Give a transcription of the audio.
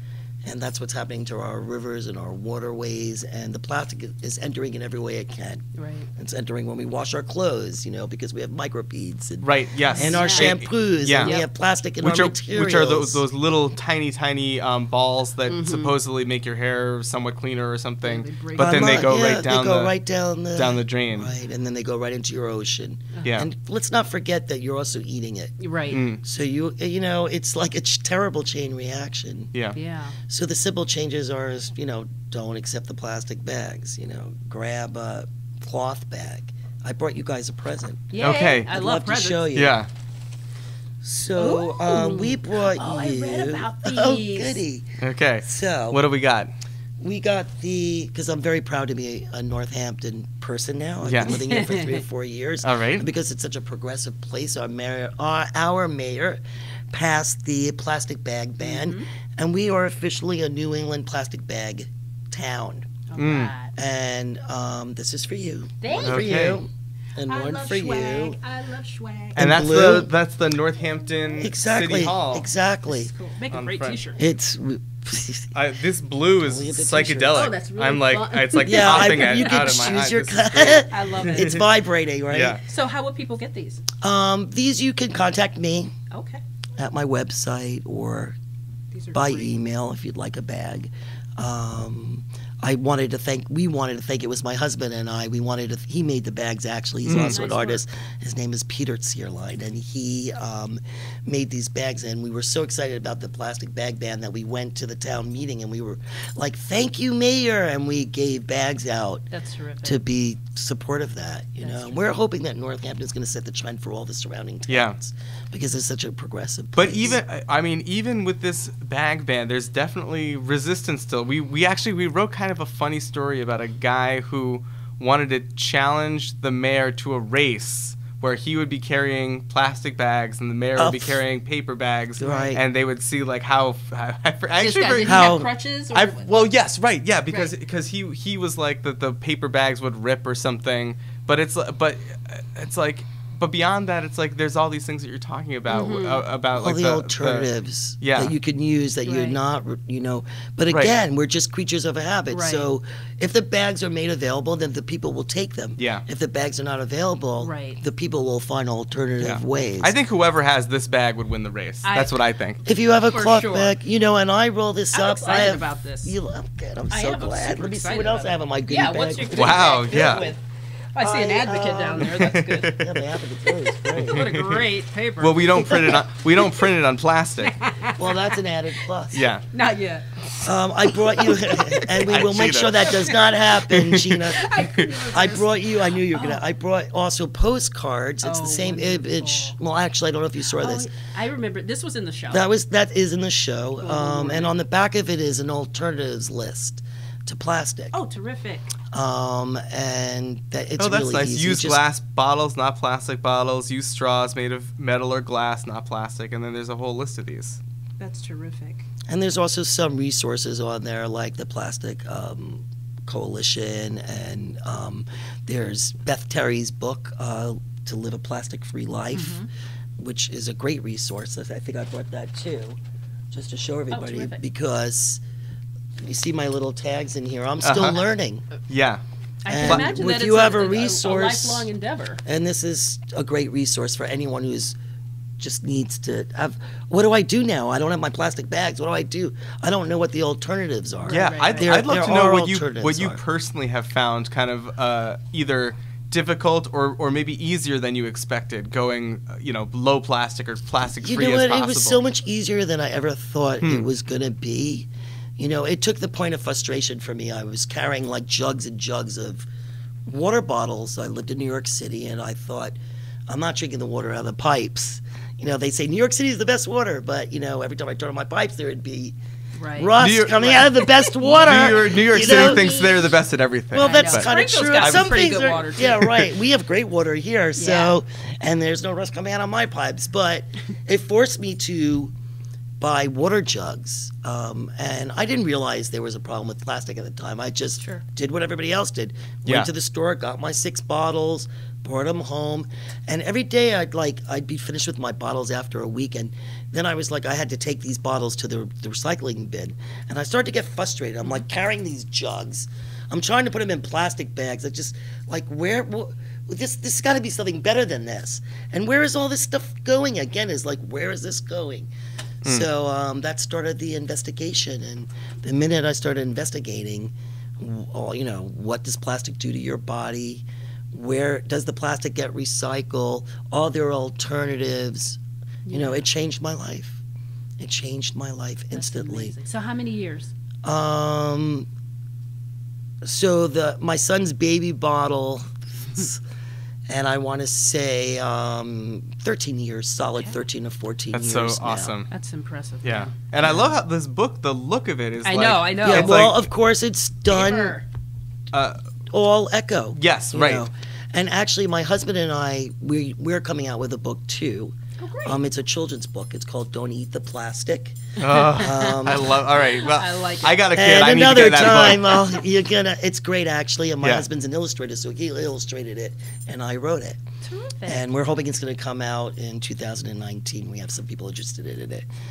And that's what's happening to our rivers and our waterways. And the plastic is- is entering in every way it can. Right. It's entering when we wash our clothes, you know, because we have microbeads and Right. Yes. and our Yeah. shampoos, Yeah. and we have plastic in which our are materials. which are those, those little tiny tiny um, balls that Mm-hmm. supposedly make your hair somewhat cleaner or something, they break but then they go yeah, right down they go the right down the down the drain. right, and then they go right into your ocean. Yeah. And let's not forget that you're also eating it. Right. Mm, So you you know it's like a ch- terrible chain reaction. yeah. Yeah. So the simple changes are, is, you know, don't accept the plastic bags. You know, grab a cloth bag. I brought you guys a present. Yay. Okay. I I'd love, to presents. show you. Yeah. So um, we brought Oh, I read about these. Oh, goody. Okay. So What do we got? we got the because I'm very proud to be a Northampton person now. I've Yes. been living here for three or four years. All right. And because it's such a progressive place, our mayor, our, our mayor, passed the plastic bag ban, Mm-hmm. And we are officially a New England plastic bag town. All Mm. right. And um, this is for you. Thank one for Okay. you, and I one love for swag. you. I love swag. And, And that's blue. the that's the Northampton Exactly. City Hall. Exactly. This cool. Make a On great front. T-shirt. It's. I, this blue is Only the t-shirt. psychedelic. Oh, that's really I'm like, fun. it's like yeah, I, popping at, you out can of my choose eye. your. This is great. I love it. it's vibrating, right? Yeah. So how would people get these? Um, these you can contact me Okay. at my website or These are by great. email if you'd like a bag. Um, I wanted to thank. We wanted to thank. It was my husband and I. We wanted to. He made the bags. Actually, he's Mm. also an Nice work. artist. His name is Peter Zierlein, and he um, made these bags. And we were so excited about the plastic bag ban that we went to the town meeting and we were like, "Thank you, Mayor!" And we gave bags out That's terrific. to be supportive of that. You That's know, true. we're hoping that Northampton is going to set the trend for all the surrounding Yeah. Towns because it's such a progressive. But even I mean, even with this bag ban, there's definitely resistance still. We we actually we wrote kind of a funny story about a guy who wanted to challenge the mayor to a race where he would be carrying plastic bags and the mayor would be Oh. carrying paper bags, Right. and they would see like how. I, I actually guy, very- How- have crutches? Or I well, yes, right, yeah, because Right. because he he was like that the paper bags would rip or something, but it's but uh, it's like but beyond that, it's like there's all these things that you're talking about Mhm. uh, about all like the, the, alternatives yeah. that you can use that you're not, you know. But Right. again, we're just creatures of a habit. Right. So if the bags are made available, then the people will take them. Yeah. If the bags are not available, Right. the people will find alternative Yeah. ways. I think whoever has this bag would win the race. I- That's what I think. if you have a For cloth sure. bag, you know, and I roll this I'm up, I excited have about this. You, I'm good. I'm I so am. I'm glad. super Let me see what else about I have in my goodie yeah, bag. what's your goodie Wow, bag filled yeah. with? I see an I, advocate down um, there. That's good. yeah, the advocate's great. What a great paper. Well, we don't print it on we don't print it on plastic. well, that's an added plus. Yeah. Not yet. Um, I brought you, and we will make sure that does not happen, Gina. I I brought you. I knew you were gonna. I brought also postcards. It's Oh, the same image. Well, actually, I don't know if you saw Oh, this. I remember this was in the show. That was that is in the show, Oh, um, and on the back of it is an alternatives list to plastic. oh, terrific. Um, and that it's oh, that's really nice. easy. Use Just- glass bottles, not plastic bottles. Use straws made of metal or glass, not plastic. And then there's a whole list of these. That's terrific. And there's also some resources on there, like the Plastic um, Coalition, and um, there's Beth Terry's book, uh, "To Live a Plastic-Free Life," Mm-hmm. which is a great resource. I I think I brought that too, just to show everybody, terrific. because you see my little tags in here. I'm still Uh-huh. learning, Yeah. I And can imagine if that you have a, a a- resource- a lifelong endeavor. and this is a great resource for anyone who's just needs to have. What do I do now? I don't have my plastic bags. What do I do? I don't know what the alternatives are. Yeah, right, I'd, right. There- I'd love to know what you what you are. personally have found kind of uh, either difficult or, or maybe easier than you expected going uh, you know low plastic or plastic You free know as what? possible. It was so much easier than I ever thought Hmm. it was going to be. You know, it took the point of frustration for me. I was carrying like jugs and jugs of water bottles. I lived in New York City, and I thought, I'm not drinking the water out of the pipes. You know, they say New York City is the best water, but you know, every time I turn on my pipes, there would be Right. rust York- coming out of the best water. New York, New York City know? thinks they're the best at everything. Well, that's kind of true. got Some some things good are, water, too. yeah, right. We have great water here, so and there's no rust coming out of my pipes. But it forced me to buy water jugs, um, and I didn't realize there was a problem with plastic at the time. I just Sure. did what everybody else did. Yeah. Went to the store, got my six bottles, brought them home, and every day I'd like I'd be finished with my bottles after a week, and then I was like, I had to take these bottles to the, the recycling bin, and I started to get frustrated. I'm like carrying these jugs. I'm trying to put them in plastic bags. I just like where. Wh- this this got to be something better than this. And where is all this stuff going? Again, is like where is this going? So um, that started the investigation, and the minute I started investigating, all you know, what does plastic do to your body? Where does the plastic get recycled? Are there alternatives? You know, it changed my life. It changed my life That's instantly. amazing. So how many years? Um, so the my son's baby bottle, and I want to say um, 13 years, solid 13 to 14 That's years. so now. awesome. That's impressive. Yeah. And I love how this book, the look of it is I like, know, I know. Yeah, It's well, like- of course, it's done uh, all echo. yes, you right. know. And actually, my husband and I, we we're coming out with a book too. Oh, great. Um, it's a children's book. It's called "Don't Eat the Plastic." Oh, Um, I love. All right. Well, I like it. I got a kid. and I need to another get that time, book. well, you're gonna. It's great actually, and my Yeah. husband's an illustrator, so he illustrated it, and I wrote it. Terrific. And we're hoping it's going to come out in 2019. We have some people interested in it.